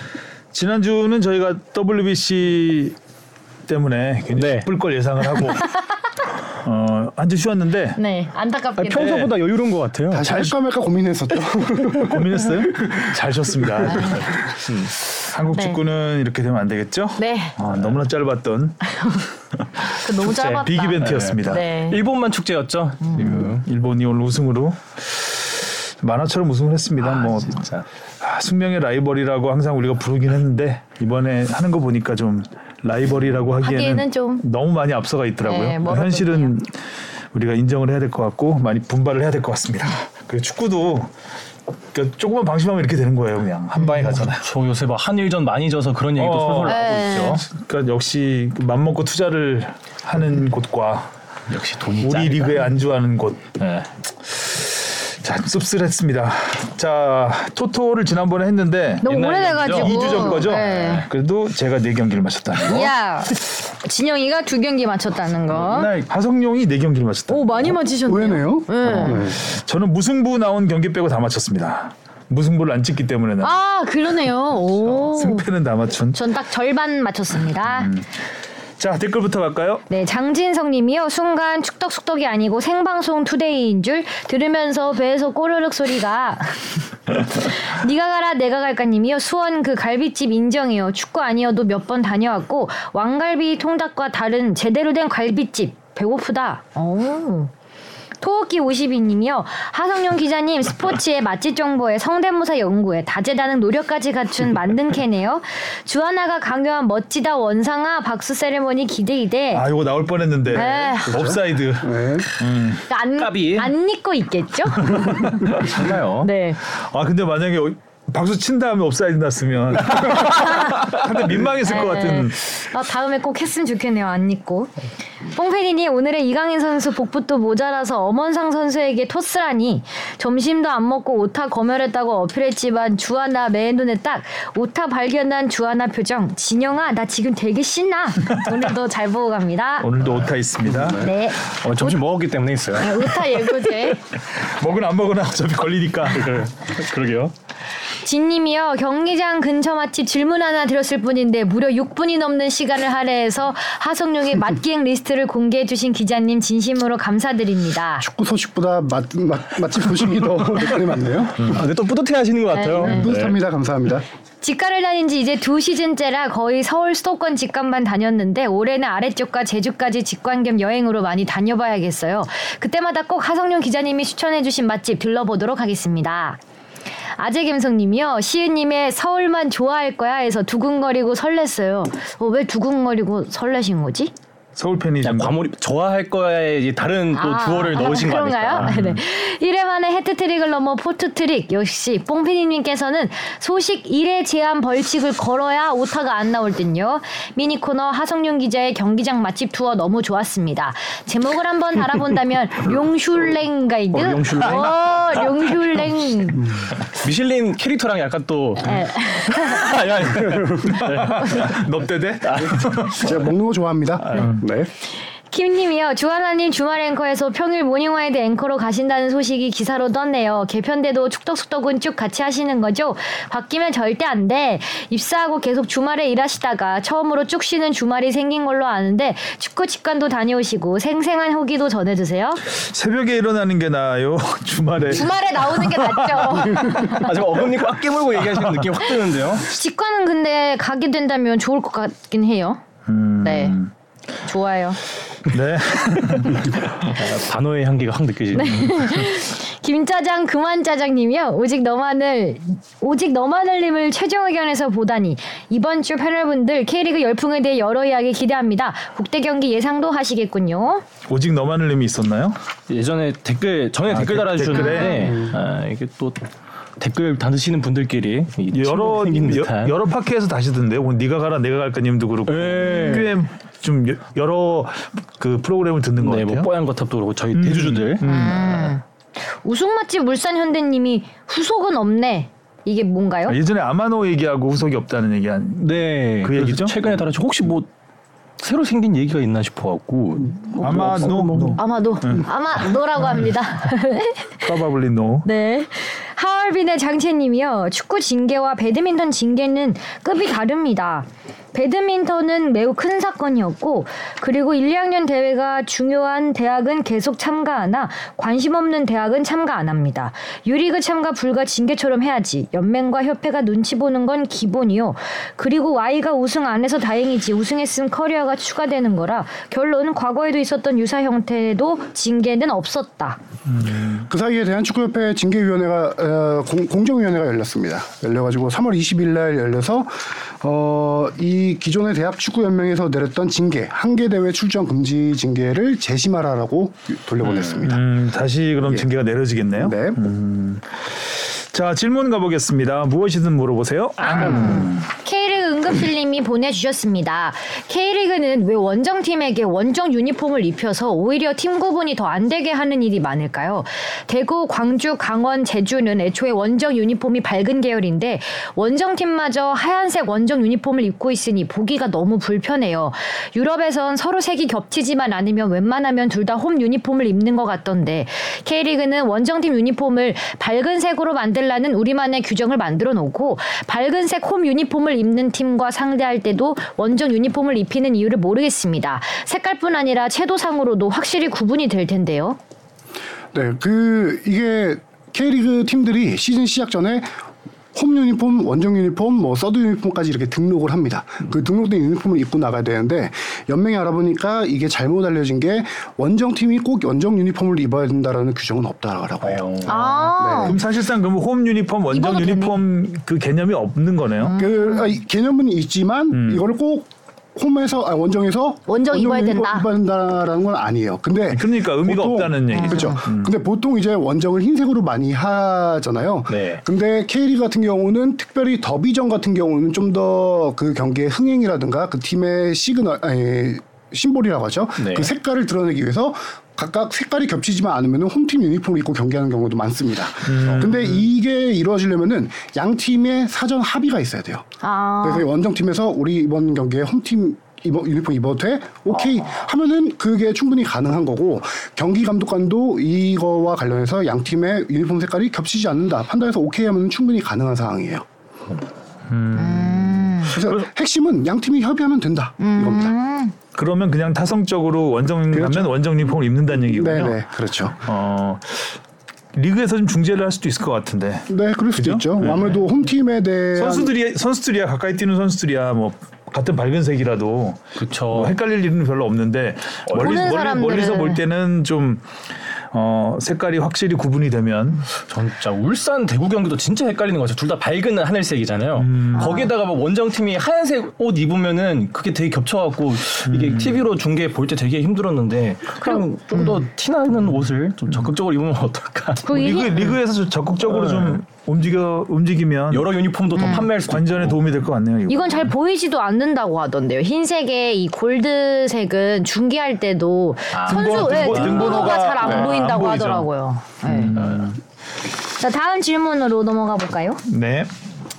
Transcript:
지난주는 저희가 WBC 때문에 굉장히 바쁠 걸 예상을 하고 어, 한 주 쉬었는데 네. 네 안타깝게 도 평소보다 여유로운 것 같아요. 다시 할까 말까 고민했었죠. 고민했어요? 잘 쉬었습니다. 음. 한국 아. 네. 축구는 이렇게 되면 안 되겠죠? 네. 어, 너무나 짧았던 그 너무 축제, 짧았다. 빅 이벤트였습니다. 네. 음. 일본만 축제였죠. 지금. 일본이 오늘 우승으로 만화처럼 우승을 했습니다. 뭐 아, 숙명의 라이벌이라고 항상 우리가 부르긴 했는데 이번에 하는 거 보니까 좀 라이벌이라고 하기에는, 하기에는 좀- 너무 많이 앞서가 있더라고요. 네, 멀었군요. 현실은 우리가 인정을 해야 될 것 같고 많이 분발을 해야 될 것 아. 같습니다. 그리고 축구도 그러니까 조금만 방심하면 이렇게 되는 거예요. 그냥 한 음. 방에 가잖아요. 저 요새 막 한일전 많이 져서 그런 얘기도 어. 솔솔 네. 나오고 있죠. 그러니까 역시 맘먹고 투자를 하는 곳과 역시 돈이 우리 리그에 안주하는 곳 네. 자, 씁쓸했습니다. 자, 토토를 지난번에 했는데 너무 옛날 오래돼가지고 경기죠? 2주 전 거죠? 네. 그래도 제가 4경기를 마쳤다는 거. 야 진영이가 두 경기 맞췄다는 거. 옛날 하성룡이 4경기를 마쳤다. 오 많이 맞히셨네요. 왜네요? 네. 네. 저는 무승부 나온 경기 빼고 다 맞췄습니다. 무승부를 안 찍기 때문에 나 아 그러네요. 오. 승패는 다 맞춘. 전 딱 절반 맞췄습니다. 자, 댓글부터 갈까요? 네, 장진성님이요. 순간 축덕숙덕이 아니고 생방송 투데이인 줄 들으면서 배에서 꼬르륵 소리가. 니가 가라 내가 갈까님이요. 수원 그 갈비집 인정이요. 축구 아니어도 몇 번 다녀왔고 왕갈비 통닭과 다른 제대로 된 갈비집 배고프다. 오. 토끼 52님이요. 하성룡 기자님 스포츠의 맛집 정보에 성대모사 연구에 다재다능 노력까지 갖춘 만든 캐네요. 주하나가 강요한 멋지다 원상아 박수 세레머니 기대 기대. 아, 이거 나올 뻔했는데. 에이. 업사이드. 네. 그러니까 안, 까비. 안 입고 있겠죠? 참나요. 네. 아, 근데 만약에 어- 박수 친 다음에 업사이드 났으면 상대 민망했을 것 같은. 네. 아, 다음에 꼭 했으면 좋겠네요. 안 입고. 뽕팬이니 오늘의 이강인 선수 복붙도 모자라서 엄원상 선수에게 토스라니 점심도 안 먹고 오타 검열했다고 어필했지만 주하나 맨 눈에 딱 오타 발견한 주하나 표정 진영아 나 지금 되게 신나 오늘도 잘 보고 갑니다. 오늘도 오타 있습니다. 네. 어, 점심 먹었기 때문에 있어요. 네, 오타 예고제. 먹으나 안 먹으나 어차피 걸리니까. 네. 그러게요. 진님이요 경기장 근처 맛집 질문 하나 드렸을 뿐인데 무려 6분이 넘는 시간을 할애해서 하성룡의 맛기행 리스트를 공개해 주신 기자님 진심으로 감사드립니다. 축구 어, 소식보다 맛, 맛, 맛집 소식이 더 댓글이 많네요. 어, 아, 근데 또 뿌듯해 하시는 것 같아요. 네, 뿌듯합니다. 감사합니다. 직가를 다닌 지 이제 두 시즌째라 거의 서울 수도권 직관만 다녔는데 올해는 아래쪽과 제주까지 직관 겸 여행으로 많이 다녀봐야겠어요. 그때마다 꼭 하성룡 기자님이 추천해주신 맛집 들러보도록 하겠습니다. 아재 감성님이요 시은님의 서울만 좋아할 거야 해서 두근거리고 설렜어요. 어, 왜 두근거리고 설레신 거지? 네. 서울 팬이죠. 그냥 과몰입 좋아할 거에 이제 다른 또 아, 주어를 아, 넣으신 거 음. 그런가요? 아닐까. 네. 1회 만에 해트트릭을 넘어 포트트릭 역시 뽕피디님께서는 소식 1회 제한 벌칙을 걸어야 오타가 안 나올 듯요 미니코너 하성윤 기자의 경기장 맛집 투어 너무 좋았습니다 제목을 한번 달아본다면 용슐랭 가이드 어, 용슐랭? 어, 용슐랭 미슐린 캐릭터랑 약간 또 네. 아니, 아니. 넙대대? 아. 제가 먹는 거 좋아합니다. 네. 김님이요. 주하나님 주말 앵커에서 평일 모닝와이드 앵커로 가신다는 소식이 기사로 떴네요. 개편돼도 축덕숙덕은 쭉 같이 하시는 거죠? 바뀌면 절대 안 돼. 입사하고 계속 주말에 일하시다가 처음으로 쭉 쉬는 주말이 생긴 걸로 아는데 축구 직관도 다녀오시고 생생한 후기도 전해주세요. 새벽에 일어나는 게 나아요. 주말에. 주말에 나오는 게 낫죠. 아, 지금 어금니 꽉 깨물고 얘기하시는 느낌 확 드는데요. 직관은 근데 가게 된다면 좋을 것 같긴 해요. 네. 좋아요. 네. 단어의 향기가 확 느껴지네요. 김짜장 그만짜장님이요. 오직 너만을 오직 너만을님을 최종 의견에서 보다니 이번 주 패널분들 K리그 열풍에 대해 여러 이야기 기대합니다. 국대 경기 예상도 하시겠군요. 오직 너만을님이 있었나요? 네. 예전에 댓글 전에 아, 댓글 댓- 댓글에? 음. 달아주셨는데 아, 이게 또 댓글 다드시는 분들끼리 이 친구가 여러 생긴 여, 듯한 여러 파케에서 다시던데 오늘 네가 가라 내가 갈까님도 그렇고 예. 꽤 좀 여- 여러 그 프로그램을 듣는 것 네, 뭐 같아요. 음. 뽀얀 거탑도 그렇고 저희 대주주들 아. 우승 맛집 울산 현대님이 후속은 없네. 이게 아, 뭔가요? 예전에 아마노 얘기하고 후속이 없다는 얘기 아니. 네 그 그래서 얘기죠? 최근에 달아주 혹시 뭐 새로 생긴 얘기가 있나 싶어갖고 음. 뭐, 아마 노 아마도 아마 너라고 합니다. probably no. 네. 하얼빈의 장채님이요. 축구 징계와 배드민턴 징계는 급이 다릅니다. 배드민턴은 매우 큰 사건이었고, 그리고 1, 2학년 대회가 중요한 대학은 계속 참가하나, 관심 없는 대학은 참가 안 합니다. 유리그 참가 불가 징계처럼 해야지. 연맹과 협회가 눈치 보는 건 기본이요. 그리고 Y가 우승 안 해서 다행이지. 우승했으면 커리어가 추가되는 거라, 결론 과거에도 있었던 유사 형태도 징계는 없었다. 그 사이에 대한축구협회 징계위원회가 어, 공, 공정위원회가 열렸습니다. 열려가지고 3월 20일 날 열려서 어, 이 기존의 대학축구연맹에서 내렸던 징계 한 개 대회 출전 금지 징계를 재심하라라고 돌려보냈습니다. 음, 다시 그럼 징계가 내려지겠네요. 예. 네. 자 질문 가보겠습니다. 무엇이든 물어보세요. 아. K리그 응급실님이 보내주셨습니다. K리그는 왜 원정팀에게 원정 유니폼을 입혀서 오히려 팀 구분이 더 안 되게 하는 일이 많을까요? 대구, 광주, 강원, 제주는 애초에 원정 유니폼이 밝은 계열인데 원정팀마저 하얀색 원정 유니폼을 입고 있으니 보기가 너무 불편해요. 유럽에선 서로 색이 겹치지만 않으면 웬만하면 둘 다 홈 유니폼을 입는 것 같던데 K리그는 원정팀 유니폼을 밝은 색으로 만들라는 우리만의 규정을 만들어 놓고 밝은 색 홈 유니폼을 입는 팀과 상대할 때도 원정 유니폼을 입히는 이유를 모르겠습니다. 색깔뿐 아니라 채도상으로도 확실히 구분이 될 텐데요. 네, 그 이게 K리그 팀들이 시즌 시작 전에 홈 유니폼, 원정 유니폼, 뭐 서드 유니폼까지 이렇게 등록을 합니다. 그 등록된 유니폼을 입고 나가야 되는데 연맹이 알아보니까 이게 잘못 알려진 게 원정 팀이 꼭 원정 유니폼을 입어야 된다라는 규정은 없다라고 해요. 어. 아, 그럼 사실상 그럼 홈 유니폼, 원정 입어도 음. 유니폼 그 개념이 없는 거네요. 그 아, 이 개념은 있지만 음. 이거를 꼭 홈에서 아, 원정에서 원정 입어야 유니폼 된다. 입어야 된다라는 건 아니에요. 근데 그러니까 의미가 없다는 얘기죠. 음. 그렇죠. 근데 보통 이제 원정을 흰색으로 많이 하잖아요. 네. 근데 K리그 같은 경우는 특별히 더비전 같은 경우는 좀 더 그 경기의 흥행이라든가 그 팀의 시그널 아니 심볼이라고 하죠. 네. 그 색깔을 드러내기 위해서 각각 색깔이 겹치지만 않으면 홈팀 유니폼을 입고 경기하는 경우도 많습니다. 음. 근데 이게 이루어지려면은 양 팀의 사전 합의가 있어야 돼요. 아, 그래서 원정팀에서 우리 이번 경기에 홈팀 입어, 유니폼 입어도 돼? 오케이 하면은 그게 충분히 가능한 거고 경기 감독관도 이거와 관련해서 양 팀의 유니폼 색깔이 겹치지 않는다 판단해서 오케이 하면 충분히 가능한 상황이에요. 그래서 핵심은 양 팀이 협의하면 된다 이겁니다. 그러면 그냥 타성적으로 원정 가면 원정 유니폼을 입는다는 얘기군요. 그렇죠. 네네 그렇죠. 어, 리그에서 좀 중재를 할 수도 있을 것 같은데 네 그럴 수도 있죠. 아무래도 홈팀에 네, 대한 선수들이 선수들이야 가까이 뛰는 선수들이야 뭐 같은 밝은색이라도 그쵸. 뭐 헷갈릴 일은 별로 없는데 멀리, 어. 보는 멀리 사람들은- 멀리서 볼 때는 좀 어, 색깔이 확실히 구분이 되면 뭐 전 진짜 울산 대구 경기도 진짜 헷갈리는 것 같아요. 둘 다 밝은 하늘색이잖아요. 음. 거기에다가 막 원정팀이 하얀색 옷 입으면은 그게 되게 겹쳐갖고 음. 이게 TV로 중계 볼 때 되게 힘들었는데 그냥 좀 더 티나는 옷을 좀 적극적으로 입으면 어떨까? 그 이- 리그 리그에서 좀 적극적으로 어. 좀 움직여 움직이면 여러 유니폼도 더 판매할 수도 있고. 관전에 도움이 될 것 같네요. 이거. 이건 잘 보이지도 않는다고 하던데요. 흰색의 이 골드색은 중계할 때도 선수 아, 등번호, 예, 등번호, 등번호가 등번호가 잘 안 네, 안 보인다고 보이죠. 음. 하더라고요. 예. 자 다음 질문으로 넘어가 볼까요? 네.